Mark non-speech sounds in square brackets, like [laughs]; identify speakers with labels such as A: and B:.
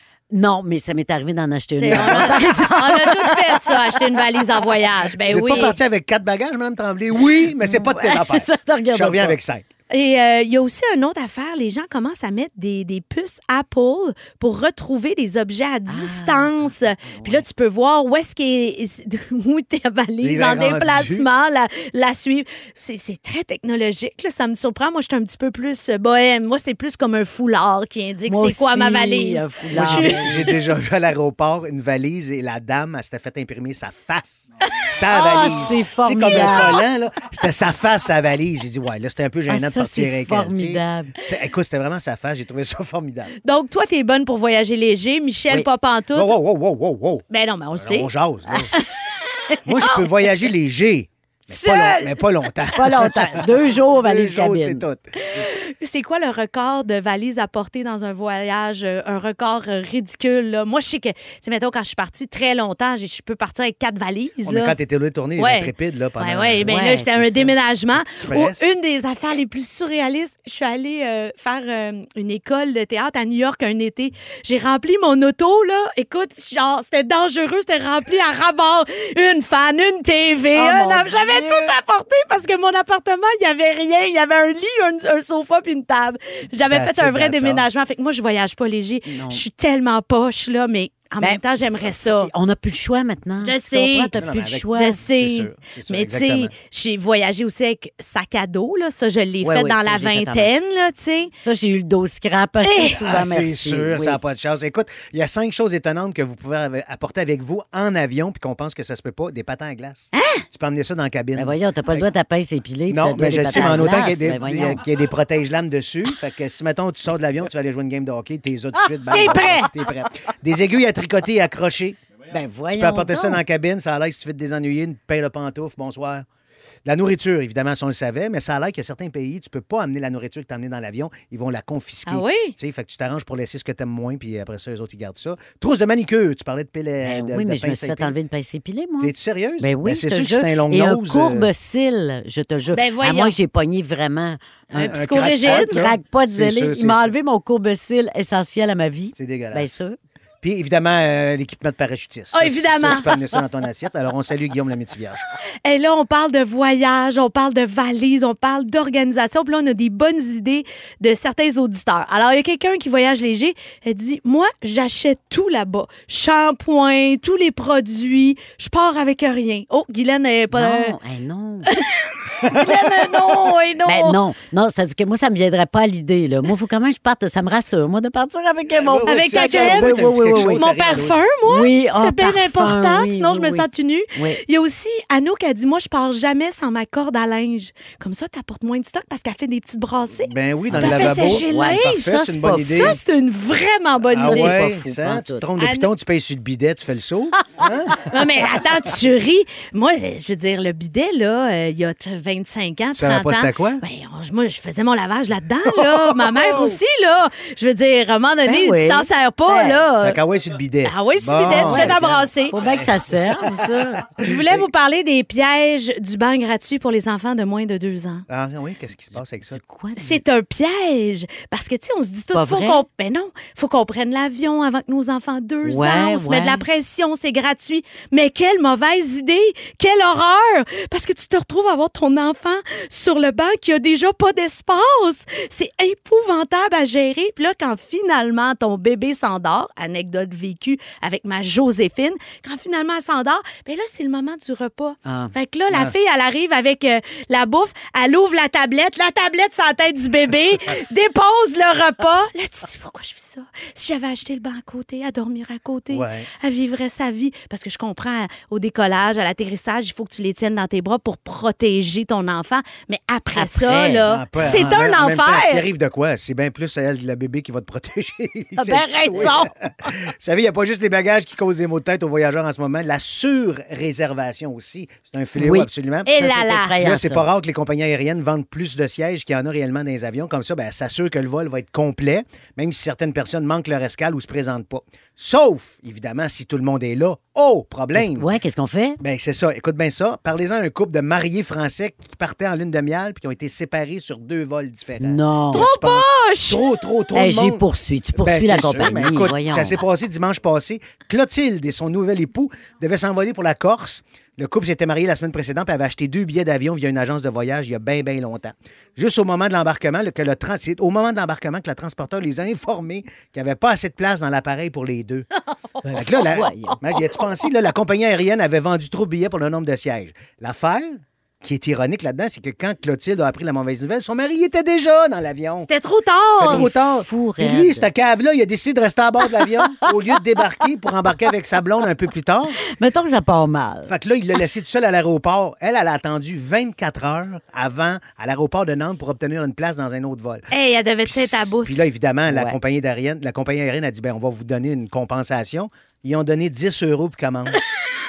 A: Non, mais ça m'est arrivé d'en acheter
B: C'est-
A: une.
B: on, a, [laughs] on a tout fait ça, acheter une valise en voyage. Ben
A: Eh
C: Vous êtes
B: oui.
C: pas parti avec quatre bagages, Mme Tremblay? Oui, mais c'est pas de tes affaires.
A: [laughs] ça te regarde
C: Je reviens
A: pas.
C: avec cinq.
B: Et euh, il y a aussi une autre affaire. Les gens commencent à mettre des, des puces Apple pour retrouver des objets
A: Ah,
B: à distance. Puis là, tu peux voir où est-ce [laughs] que où ta valise
C: Les
B: en
C: rendus.
B: déplacement, la, la suivre. C'est c'est très technologique. là. Ça me surprend. Moi, je suis un petit peu plus euh, bohème. Moi, c'était plus comme un foulard qui indique
A: Moi
B: c'est quoi
A: aussi,
B: ma valise.
A: un
C: Moi,
A: foulard.
C: j'ai j'ai déjà vu à l'aéroport une valise et la dame, elle s'était fait imprimer sa face. Sa
A: Ah,
C: valise.
A: c'est
C: Tu sais,
A: formidable.
C: comme le collant, là. C'était sa face, sa valise. J'ai dit, ouais, là, c'était un peu gênant
A: Ah,
C: de
A: ça,
C: partir
A: c'est
C: avec elle, tu sais.
A: formidable.
C: C'est- Écoute, c'était vraiment sa face. J'ai trouvé ça formidable.
B: Donc, toi, t'es bonne pour voyager léger. Michel,
A: Oui.
B: pas pantoute.
C: Wow, wow, wow, wow, wow, wow.
B: Ben non, mais on le
C: Alors,
B: sait.
C: on jase, là.
A: [laughs]
C: Moi, je peux voyager léger, mais pas, long- mais pas longtemps.
A: Pas longtemps. Deux jours,
C: Deux
A: valise
C: jours, c'est
A: cabine.
C: tout.
B: C'est quoi le record de valises à porter dans un voyage? euh, Un record euh, ridicule. là? Moi, je sais que, tu sais, mettons, quand je suis partie très longtemps, j'ai- je peux partir avec quatre valises.
C: Oh, mais
B: là.
C: quand t'étais là tourner,
B: Ouais.
C: les intrépides, là, pendant...
B: Ouais, ouais, ben
A: Ouais, eh
B: là, j'étais à un
A: c'est ça.
B: déménagement. Ou
C: Presque.
B: une des affaires les plus surréalistes, je suis allée euh, faire euh, une école de théâtre à New York un été. J'ai rempli mon auto, là. Écoute, genre, c'était dangereux, c'était rempli à rabord. Une fan, une TV,
A: Oh,
B: un
A: mon
B: app- J'avais
A: Dieu.
B: tout apporté parce que mon appartement, il n'y avait rien. Il y avait un lit, un, un sofa puis une table. J'avais
C: That's
B: fait un
C: it,
B: vrai
C: that's all.
B: déménagement. Fait que moi, je voyage pas léger.
A: Non.
B: Je suis tellement poche, là, mais En
A: Ben,
B: même temps, j'aimerais ça.
A: On n'a plus le choix maintenant.
B: Je
A: Mm-hmm. Tu
B: sais.
A: comprends? T'as
C: Non, non,
A: plus
C: mais
A: le
C: avec-
A: choix.
B: Je sais.
C: C'est sûr, c'est sûr,
B: mais tu sais,
C: exactement.
B: j'ai voyagé aussi avec sac à dos, là. Ça, je l'ai
A: Ouais,
B: fait
A: ouais,
B: dans
A: ça,
B: la
A: j'ai fait en
B: vingtaine, là, tu sais.
A: Ça, j'ai eu le dos scrap assez souvent,
C: Ah, c'est
A: merci.
C: sûr,
A: Oui.
C: ça n'a pas de chance. Écoute, il y a cinq choses étonnantes que vous pouvez av- apporter avec vous en avion, puis qu'on pense que ça se peut pas, des patins à glace. Tu peux emmener ça dans la cabine.
A: Hein? Ben voyons, t'as pas le droit de ta pince épilée. puis t'as
C: non,
A: le droit
C: mais
A: des
C: je sais, mais
A: patates
C: en autant qu'il y ait
A: glaces,
C: des,
A: ben voyons.
C: qu'il y ait des protège-lames dessus. Fait que si, mettons, tu sors de l'avion, tu vas aller jouer une game de hockey, t'es là tout
A: Ah!
C: de suite. bam,
B: t'es
C: bam,
B: prêt!
C: bam, T'es prêt. Des aiguilles à tricoter et accrocher.
A: Ben voyons
C: Tu peux apporter ça
A: donc.
C: dans la cabine, ça a l'air que si tu veux te désennuyer, une paire de pantoufles, bonsoir. De La nourriture, évidemment, si on le savait, mais ça a l'air qu'il y a certains pays, tu peux pas amener la nourriture que tu as amenée dans l'avion, ils vont la confisquer.
B: Ah oui?
C: Tu sais, fait que tu t'arranges pour laisser ce que tu aimes moins, puis après ça, les autres, ils gardent ça. Trousse de manicure, tu parlais de pile euh,
A: Ben
C: de,
A: oui,
C: de
A: mais je me
C: pince
A: suis
C: à
A: fait
C: épiler.
A: enlever une pince épilée, moi.
C: T'es-tu sérieuse?
A: Ben oui,
C: Ben,
A: je
C: c'est
A: te
C: sûr que
A: jure.
C: c'est un long
A: Et un
C: nose, euh,
A: courbe cils, je te jure.
B: Ben
A: à
B: voyons.
A: moins que j'ai pogné vraiment un,
B: Un
A: petit
B: psycho rigide.
A: Un craque pas de
C: C'est
A: zélé.
C: sûr,
A: Il
C: c'est
A: m'a
C: sûr.
A: enlevé mon courbe cils essentiel à ma vie. Ben
C: C'est dégueulasse.
A: Bien sûr.
C: Puis évidemment, euh, l'équipement de parachutiste.
B: Ah,
C: Ça,
B: évidemment.
C: ça, tu peux amener ça dans ton assiette. Alors, on salue Guillaume le Métivierge.
B: Et là, on parle de voyage, on parle de valise, on parle d'organisation. Puis là, on a des bonnes idées de certains auditeurs. Alors, il y a quelqu'un qui voyage léger. Elle dit Moi, j'achète tout là-bas. Shampoing, tous les produits. Je pars avec rien. Oh, Guylaine est pas.
A: Non, eh non.
B: Guylaine,
C: [laughs]
B: non, et non.
A: Ben non, non, c'est-à-dire que moi, ça ne me viendrait pas à l'idée. Là. Moi, il faut quand même que je parte. Ça me rassure, moi, de partir avec euh, mon
C: oui,
B: Avec
C: si
B: ta
C: on
B: crème?
C: peut, t'as un petit
A: Oui, oui,
C: quelque
A: oui,
B: Mon
C: chose, ça reste, oui.
B: parfum, moi,
A: Oui, oh,
B: c'est bien
A: parfum,
B: important,
A: oui,
B: sinon
A: oui,
B: je me
A: oui.
B: sens tout nu.
A: Oui.
B: Il y a aussi Anouk qui a dit, moi, je pars jamais sans ma corde à linge. Comme ça, tu apportes moins de stock parce qu'elle fait des petites brassées.
C: Ben
A: Ah,
C: oui, dans
B: Parce
C: le
B: que
C: lavabo.
B: c'est chez
C: Ouais,
B: Lay's,
C: parfait,
A: ça,
C: c'est
A: c'est
C: une
A: pas
C: bonne idée.
B: Ça, c'est une vraiment bonne
C: Ah
B: idée.
A: c'est
C: ouais,
A: pas fou,
C: ça,
A: pas en
C: tu
A: tout.
C: te trompes de
B: Anne- Ah,
C: piton, tu payes sur le bidet, tu fais le saut.
B: Non, mais attends, tu ris. Moi, je veux dire, le bidet, là, euh, il y a t- 25 ans, 30
C: Tu savais pas
B: ans.
C: c'était quoi? Oh!
B: Ben, on- moi, je faisais mon lavage là-dedans, là.
C: [laughs]
B: Ma mère aussi, là. Je veux dire, à un moment donné,
A: Ben oui.
B: tu t'en sers pas,
A: Ben,
B: là.
C: Fait qu'à ouais, sur le bidet.
B: euh, Ah oui, c'est
C: Bon, ben,
B: bidet, tu fais ta
C: regarde.
B: brassée.
A: Faut bien que ça serve, ça.
B: Je voulais vous parler des pièges du bain gratuit pour les enfants de moins de deux ans.
C: Ah oui, qu'est-ce qui se passe avec ça?
A: Quoi?
B: C'est un piège. Parce que, tu sais, on se dit tout,
A: Pas
B: faut
A: vrai?
B: qu'on. Ben non, faut qu'on prenne l'avion avant que nos enfants deux
A: Ouais,
B: ans. On se met
A: ouais.
B: de la pression, c'est gratuit. Mais quelle mauvaise idée! Quelle horreur! Parce que tu te retrouves à avoir ton enfant sur le banc qui a déjà pas d'espace. C'est épouvantable à gérer. Puis là, quand finalement ton bébé s'endort, anecdote vécue avec ma Joséphine, quand finalement elle s'endort, ben là, c'est le moment du repas.
A: Ah.
B: Fait que là, la fille, elle arrive avec euh, la bouffe, elle ouvre la tablette, la tablette sur la tête du
A: [laughs]
B: bébé, dépose le repas. Là, tu te dis pourquoi je fais ça? Si j'avais acheté le banc à côté, à dormir à côté,
C: Ouais.
B: elle vivrait sa vie. Parce que je comprends, au décollage, à l'atterrissage, il faut que tu les tiennes dans tes bras pour protéger ton enfant. Mais après,
A: Après.
B: ça, là,
C: Ah, pas-
B: c'est
C: en
B: un
C: même- en même temps, S'il
B: enfer. Ah,
C: arrive de quoi? C'est bien plus elle, le bébé qui va te protéger. [laughs]
B: T'as
C: C'est
B: bien
C: le choix.
B: raison.
C: [laughs] Vous savez, il n'y a pas juste les bagages qui causent des maux de tête aux voyageurs en ce moment. La surréservation aussi, c'est un fléau
A: Oui.
C: absolument.
B: Et
A: Ça,
B: là
A: c'est
B: là.
A: effrayant,
C: Là, c'est
A: ça.
C: pas rare que les compagnies aériennes vendent plus de sièges qu'il y en a réellement dans les avions. Comme ça, ben, ça s'assure que le vol va être complet, même si certaines personnes manquent leur escale ou se présentent pas. Sauf, évidemment, si tout le monde est là. Oh, problème!
A: Ouais, qu'est-ce qu'on fait?
C: Ben, c'est ça. Écoute bien ça. Parlez-en à un couple de mariés français qui partaient en lune de miel puis qui ont été séparés sur deux vols différents.
A: Non.
C: Trop
B: poche!
C: Trop, trop, trop.
A: Eh,
C: de
A: j'ai
C: monde.
A: poursuis. Tu
C: Ben,
A: poursuis la
C: t'es sûr,
A: compagnie.
C: mais écoute,
A: voyons.
C: ça s'est passé dimanche passé. Clotilde et son nouvel époux devaient s'envoler pour la Corse. Le couple s'était marié la semaine précédente et avait acheté deux billets d'avion via une agence de voyage il y a bien, bien longtemps. Juste au moment de l'embarquement, le- que le trans- c'est au moment de l'embarquement que le transporteur les a informés qu'il n'y avait pas assez de place dans l'appareil pour les
A: [laughs]
C: deux.
A: Ben,
C: Fait que là, la-
A: voyons.
C: Mag, y a-tu pensé, là, la compagnie aérienne avait vendu trop de billets pour le nombre de sièges. L'affaire qui est ironique là-dedans, c'est que quand Clotilde a appris la mauvaise nouvelle, son mari était déjà dans l'avion.
B: C'était trop
C: C'était
B: tard!
C: trop tard.
A: fou,
C: Et
A: raide.
C: lui, cette cave-là, il a décidé de rester à bord de l'avion [laughs] au lieu de débarquer pour embarquer avec sa blonde un peu plus tard.
A: Mettons que ça part mal.
C: Fait que là, il l'a laissé tout seul à l'aéroport. Elle, elle a attendu 24 heures avant à l'aéroport de Nantes pour obtenir une place dans un autre vol.
B: Hey, elle devait
C: Puis,
B: être à bout.
C: puis là, évidemment, la,
A: Ouais.
C: compagnie aérienne, la compagnie aérienne a dit ben, on va vous donner une compensation. Ils ont donné 10 euros pour
A: [laughs]
C: commande.